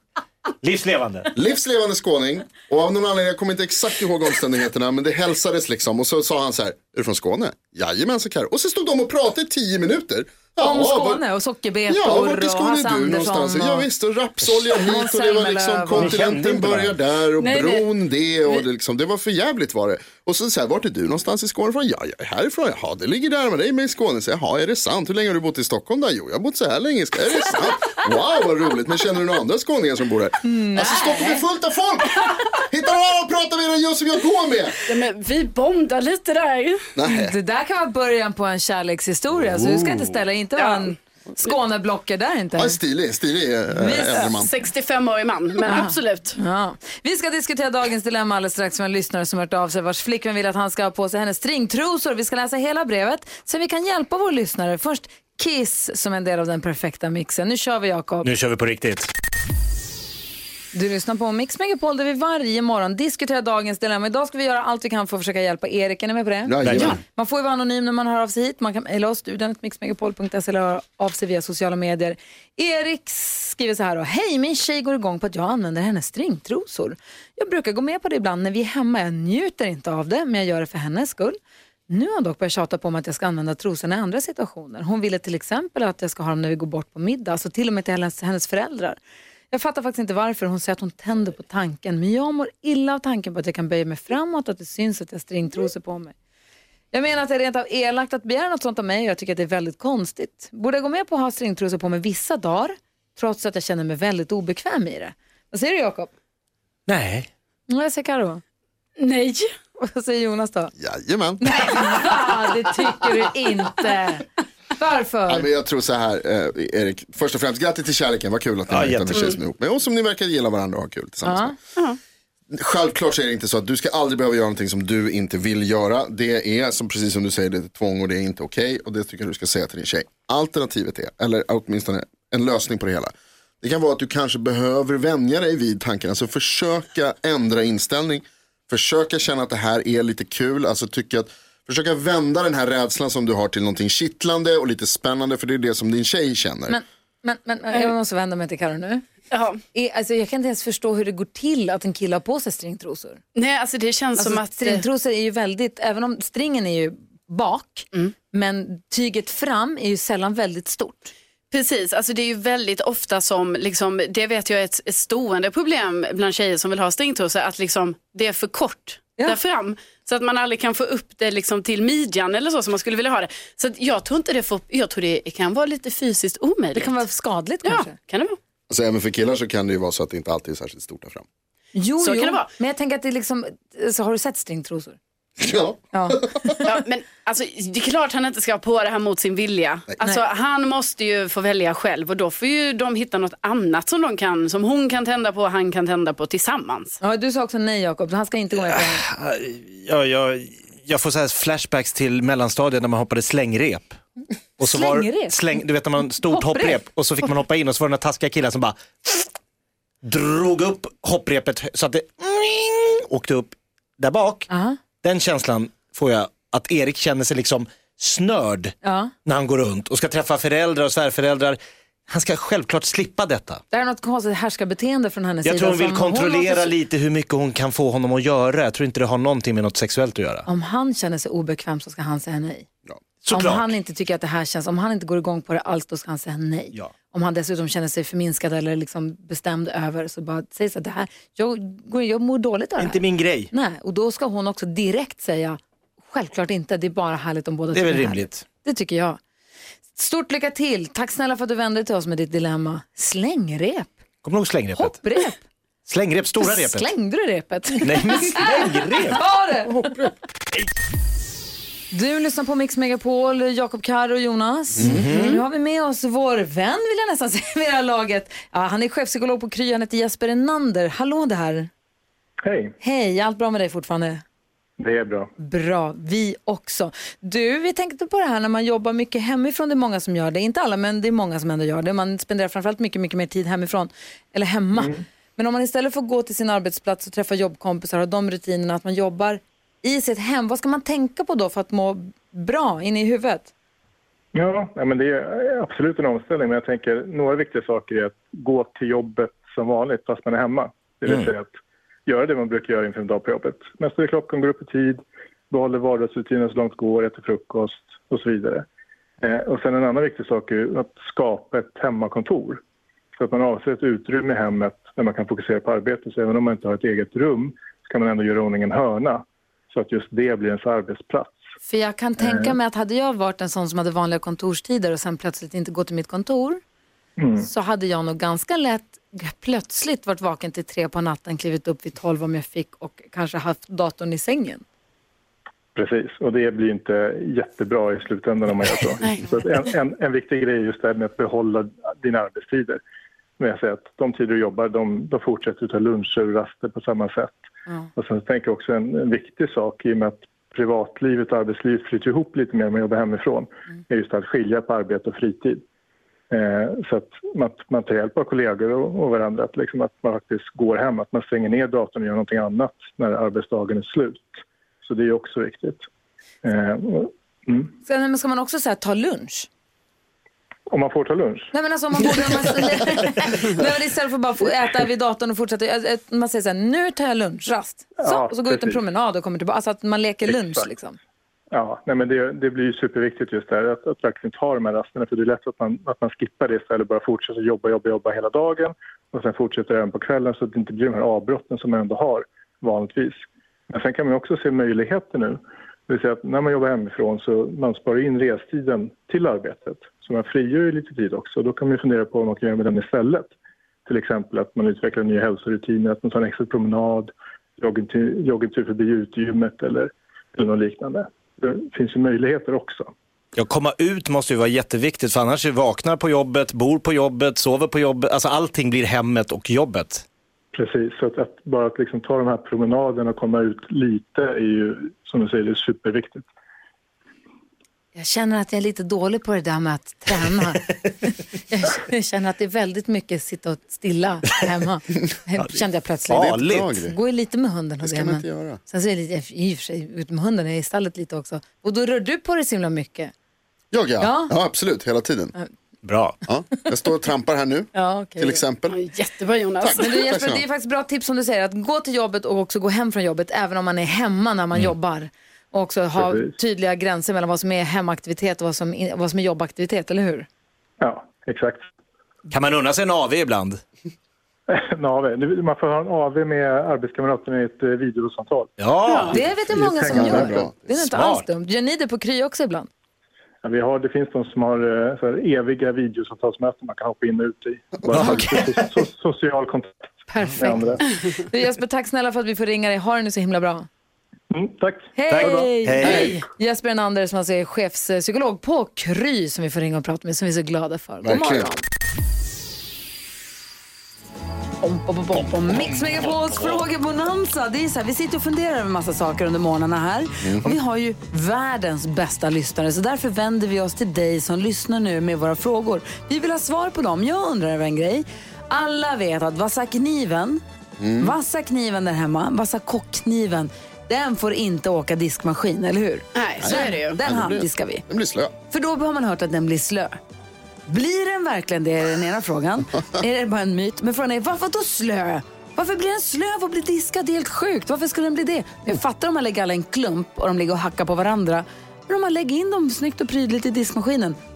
Livslevande. Livslevande skåning. Och av någon anledning, jag kommer inte exakt ihåg omständigheterna, men det hälsades liksom. Och så sa han så här, är du från Skåne? Jajamän, så Karo. Och så stod de och pratade i tio minuter. Ja, Om vad- Skåne och sockerbetor Ja, och vart i Skåne Hasse är du någonstans? Andersson. Ja, och- visst, och rapsolja hit Måns och det var Zelmerlöw liksom och- Ni kände kontinenten inte börjar där och Nej, nej. bron det och det, liksom, det var för jävligt var det. Och så säger vart är du någonstans i Skåne från? Ja, jag är härifrån. Jaha, det ligger där med dig med i Skåne. Så, Jaha, är det sant? Hur länge har du bott i Stockholm där? Jo, jag har bott så här länge. Ska, är det sant? Wow, vad roligt. Men känner du några andra skåningar som bor här? Alltså Stockholm är fullt av folk! Hittar du och pratar med den jag som jag går med? Ja, men vi bondar lite där. Nej. Det där kan vara början på en kärlekshistoria. Så du ska inte ställa inte vara en Skåneblocker där inte. Oh. Ja, stilig, stilig eh, äldre man. 65-årig man, men absolut. Ja. Vi ska diskutera dagens dilemma alldeles strax med en lyssnare som hört av sig vars flickvän vill att han ska ha på sig hennes stringtrosor. Vi ska läsa hela brevet så vi kan hjälpa vår lyssnare. Först Kiss som en del av den perfekta mixen. Nu kör vi Jakob. Nu kör vi på riktigt. Du lyssnar på Mix Megapol där vi varje morgon diskuterar dagens dilemma. Idag ska vi göra allt vi kan för att försöka hjälpa Erik. Är ni med på det? Jajamän. Man får ju vara anonym när man hör av sig hit. Man kan mejla oss, studion, mixmegapol.se eller höra av sig via sociala medier. Erik skriver så här då. Hej, min tjej går igång på att jag använder hennes stringtrosor. Jag brukar gå med på det ibland när vi är hemma. Jag njuter inte av det, men jag gör det för hennes skull. Nu har hon dock börjat tjata på mig att jag ska använda trosorna i andra situationer. Hon ville till exempel att jag ska ha dem när vi går bort på middag, så till och med till hennes, hennes föräldrar. Jag fattar faktiskt inte varför. Hon säger att hon tänder på tanken, men jag mår illa av tanken på att jag kan böja mig framåt och att det syns att jag har stringtrosor på mig. Jag menar att det är rent av elakt att begära något sånt av mig och jag tycker att det är väldigt konstigt. Borde jag gå med på att ha stringtrosor på mig vissa dagar trots att jag känner mig väldigt obekväm i det? Vad säger du Jakob? Nej. Ja, Jag säger Karo. Nej. Vad säger Jonas då? Jajamän. Ah, det tycker du inte. Nej, Varför? men jag tror så här, eh, Erik. Först och främst, grattis till kärleken. Vad kul att ni Ja, har hittat en jättekul. tjej som är ihop med. Och som ni verkar gilla varandra och ha kul tillsammans Ja. med. Självklart så är det inte så att du ska aldrig behöva göra någonting som du inte vill göra. Det är, som precis som du säger, det är tvång och det är inte okej. Och det tycker jag du ska säga till din tjej. Alternativet är, eller åtminstone en lösning på det hela. Det kan vara att du kanske behöver vänja dig vid tanken. Alltså försöka ändra inställning. Försöka känna att det här är lite kul. Alltså tycka att Försöka vända den här rädslan som du har till någonting kittlande och lite spännande för det är det som din tjej känner. Men, men, men, men jag måste vända mig till Karo nu. Ja. I- Alltså, jag kan inte ens förstå hur det går till att en kille har på sig stringtrosor. Nej, alltså det känns som Alltså, att... stringtrosor är ju väldigt, även om stringen är ju bak, men tyget fram är ju sällan väldigt stort. Precis, alltså det är ju väldigt ofta som, liksom, det vet jag är ett, ett stående problem bland tjejer som vill ha stringtrosor, att liksom, det är för kort Ja. där fram. Så att man aldrig kan få upp det liksom till midjan eller så som man skulle vilja ha det. Så att jag tror inte det får, jag tror det kan vara lite fysiskt omöjligt. Det kan vara skadligt ja, kanske. kan det vara. Alltså, även för killar så kan det ju vara så att det inte alltid är särskilt stort där fram. Jo, Så kan jo. det vara. men jag tänker att det är liksom, så har du sett stringtrosor? Ja. Ja. Ja, men alltså, det är klart han inte ska ha på det här mot sin vilja. Alltså, han måste ju få välja själv och då får ju de hitta något annat som, de kan, som hon kan tända på och han kan tända på tillsammans. ja, du sa också nej Jakob, han ska inte gå med på det. Ja, jag, jag får så här flashbacks till mellanstadiet när man hoppade slängrep. Och så Slängrep? Var, släng, du vet när man stort Hopprep? hopprep och så fick man hoppa in och så var det några taskiga killar som bara drog upp hopprepet hö- så att det åkte upp där bak. Ja. Den känslan får jag att Erik känner sig liksom snörd Ja. när han går runt och ska träffa föräldrar och svärföräldrar. Han ska självklart slippa detta. Det här är något konstigt härskarbeteende från hennes Jag sida. tror hon vill som hon kontrollera måste- lite hur mycket hon kan få honom att göra. Jag tror inte det har någonting med något sexuellt att göra. Om han känner sig obekväm så ska han säga nej. Om Såklart. han inte tycker att det här känns, om han inte går igång på det alls då ska han säga nej. Ja. Om han dessutom känner sig förminskad eller liksom bestämd över så bara säg så att det här, jag, går- jag mår dåligt av det här. Inte min grej. Nej, och då ska hon också direkt säga självklart inte, det är bara härligt om båda Det är väl tycker rimligt. Det tycker jag. Stort lycka till, tack snälla för att du vände dig till oss med ditt dilemma. Slängrep, Kommer du ihåg slängrepet? hopprep, Slängrep, stora repet. slängde du repet? Nej men slängrep! Ta det! Du lyssnar på Mix Megapol, Jakob Karro och Jonas. Mhm. Nu har vi med oss vår vän, vill jag nästan säga, vid det här laget. Ja, han är chefpsykolog på Kry, han heter Jesper Enander. Hallå där! Hej, Hej, allt bra med dig fortfarande? det är bra. Bra, vi också. Du, vi tänkte på det här när man jobbar mycket hemifrån. Det är många som gör det, inte alla, men det är många som ändå gör det. Man spenderar framförallt mycket, mycket mer tid hemifrån, eller hemma. Men om man istället får gå till sin arbetsplats och träffa jobbkompisar och de rutinerna att man jobbar i sitt hem, vad ska man tänka på då för att må bra inne i huvudet? Ja, ja, men det är absolut en omställning, men jag tänker några viktiga saker är att gå till jobbet som vanligt fast man är hemma. Det vill säga att göra det man brukar göra inför en dag på jobbet. Man står i klockan, går upp i tid, behåller vardagsrutinen så långt det går, äter frukost och så vidare. Eh, och sen en annan viktig sak är ju att skapa ett hemmakontor. Så att man avser ett utrymme i hemmet där man kan fokusera på arbetet. Så även om man inte har ett eget rum så kan man ändå göra i ordning en hörna så att just det blir ens arbetsplats. För jag kan Eh. tänka mig att hade jag varit en sån som hade vanliga kontorstider och sen plötsligt inte gått till mitt kontor, Mm. så hade jag nog ganska lätt plötsligt varit vaken till tre på natten, klivit upp vid tolv om jag fick och kanske haft datorn i sängen. Precis, och det blir inte jättebra i slutändan om man gör så. så att en, en, en viktig grej är just det här med att behålla dina arbetstider. Men jag säger att de tider du jobbar, de, de fortsätter att ta luncher och raster på samma sätt. Och sen tänker jag också en, en viktig sak i och med att privatlivet och arbetslivet flyter ihop lite mer när man jobbar hemifrån, är just att skilja på arbete och fritid. Eh, så att man, man tar hjälp av kollegor och, och varandra, att, liksom att man faktiskt går hem, att man stänger ner datorn och gör någonting annat när arbetsdagen är slut. Så det är också viktigt. Eh, och- mm. Ska, nej, men ska man också säga ta lunch? Om man får ta lunch? Nej men alltså om man borde... Om man, nej, men istället för att bara få äta vid datorn och fortsätta. äh, äh, Man säger så här, nu tar jag lunchrast. Så, Ja, och så går ut en precis. promenad och kommer tillbaka. Alltså att man leker lunch Exakt. liksom. Ja, nej men det, det blir ju superviktigt just där att, att verkligen ta de här rasterna för det är lätt att man, att man skippar det istället och bara fortsätter jobba, jobba, jobba hela dagen och sen fortsätter även på kvällen så att det inte blir de här avbrotten som man ändå har vanligtvis. Men sen kan man ju också se möjligheter nu. Det vill säga att när man jobbar hemifrån så man sparar in restiden till arbetet så man frigör ju lite tid också och då kan man ju fundera på vad man kan göra med den istället. Till exempel att man utvecklar nya hälsorutiner, att man tar en extra promenad, joggen till- joggingtur förbi utegymmet eller, eller något liknande. Det finns ju möjligheter också. Ja, komma ut måste ju vara jätteviktigt för annars är vaknar på jobbet, bor på jobbet, sover på jobbet. Alltså allting blir hemmet och jobbet. Precis, så att, att bara att liksom ta de här promenaderna och komma ut lite är ju, som du säger, det är superviktigt. Jag känner att jag är lite dålig på det där med att träna. jag känner att det är väldigt mycket sitta och stilla hemma. Kände jag plötsligt. Farligt. bra grej. Går ju lite med hunden och ska det, man men- inte göra. Sen så är det lite, i och för sig ut med hunden, jag är i stallet lite också. Och då rör du på dig så himla mycket. Jag ja. Ja. ja, absolut, hela tiden. Bra. Ja. Jag står och trampar här nu, Ja, okej. till exempel. Jättebra Jonas. Tack. Men du Jesper, snälla. det är faktiskt bra tips som du säger, att gå till jobbet och också gå hem från jobbet, även om man är hemma när man Mm. jobbar. Och också ha Precis. tydliga gränser mellan vad som är hemaktivitet och vad som, är- vad som är jobbaktivitet, eller hur? Ja, exakt. Kan man unna sig en AV ibland? En AV. Nu- Man får ha en AV med arbetskamraterna i ett eh, videosamtal. Ja. Det vet jag många som Ja, det är gör. bra. Det är inte Smart. alls dumt. Gör ni det på Kry också ibland? Ja, vi har, det finns de som har eh, så här, eviga videosamtalsmöten man kan hoppa in och ut i. Bara för so, so, social kontakt med Perfekt. andra. Du Jesper, tack snälla för att vi får ringa dig. Ha det nu så himla bra. Mm, tack. Hej! Hej. Jesper Enander som alltså är chefspsykolog på Kry som vi får ringa och prata med som vi är så glada för. God Verkligen. morgon! Om, om, om, om, om. Mix Megapols frågebonanza. Det är så här, vi sitter och funderar över massa saker under morgnarna här. Och vi har ju världens bästa lyssnare, så därför vänder vi oss till dig som lyssnar nu med våra frågor. Vi vill ha svar på dem. Jag undrar över en grej. Alla vet att vassa kniven, vassa kniven där hemma, vassa kockkniven, den får inte åka diskmaskin, eller hur? Nej, så är det ju. Den Den blir- handdiskar vi. Den blir slö. För då har man hört att den blir slö. Blir den verkligen det, är den ena frågan. är det bara en myt? Men frågan är, varför då slö? Varför blir den slö av att bli diskad? Det är helt sjukt. Varför skulle den bli det? Jag fattar om man lägger alla i en klump och de ligger och hackar på varandra. Men om man lägger in dem snyggt och prydligt i diskmaskinen.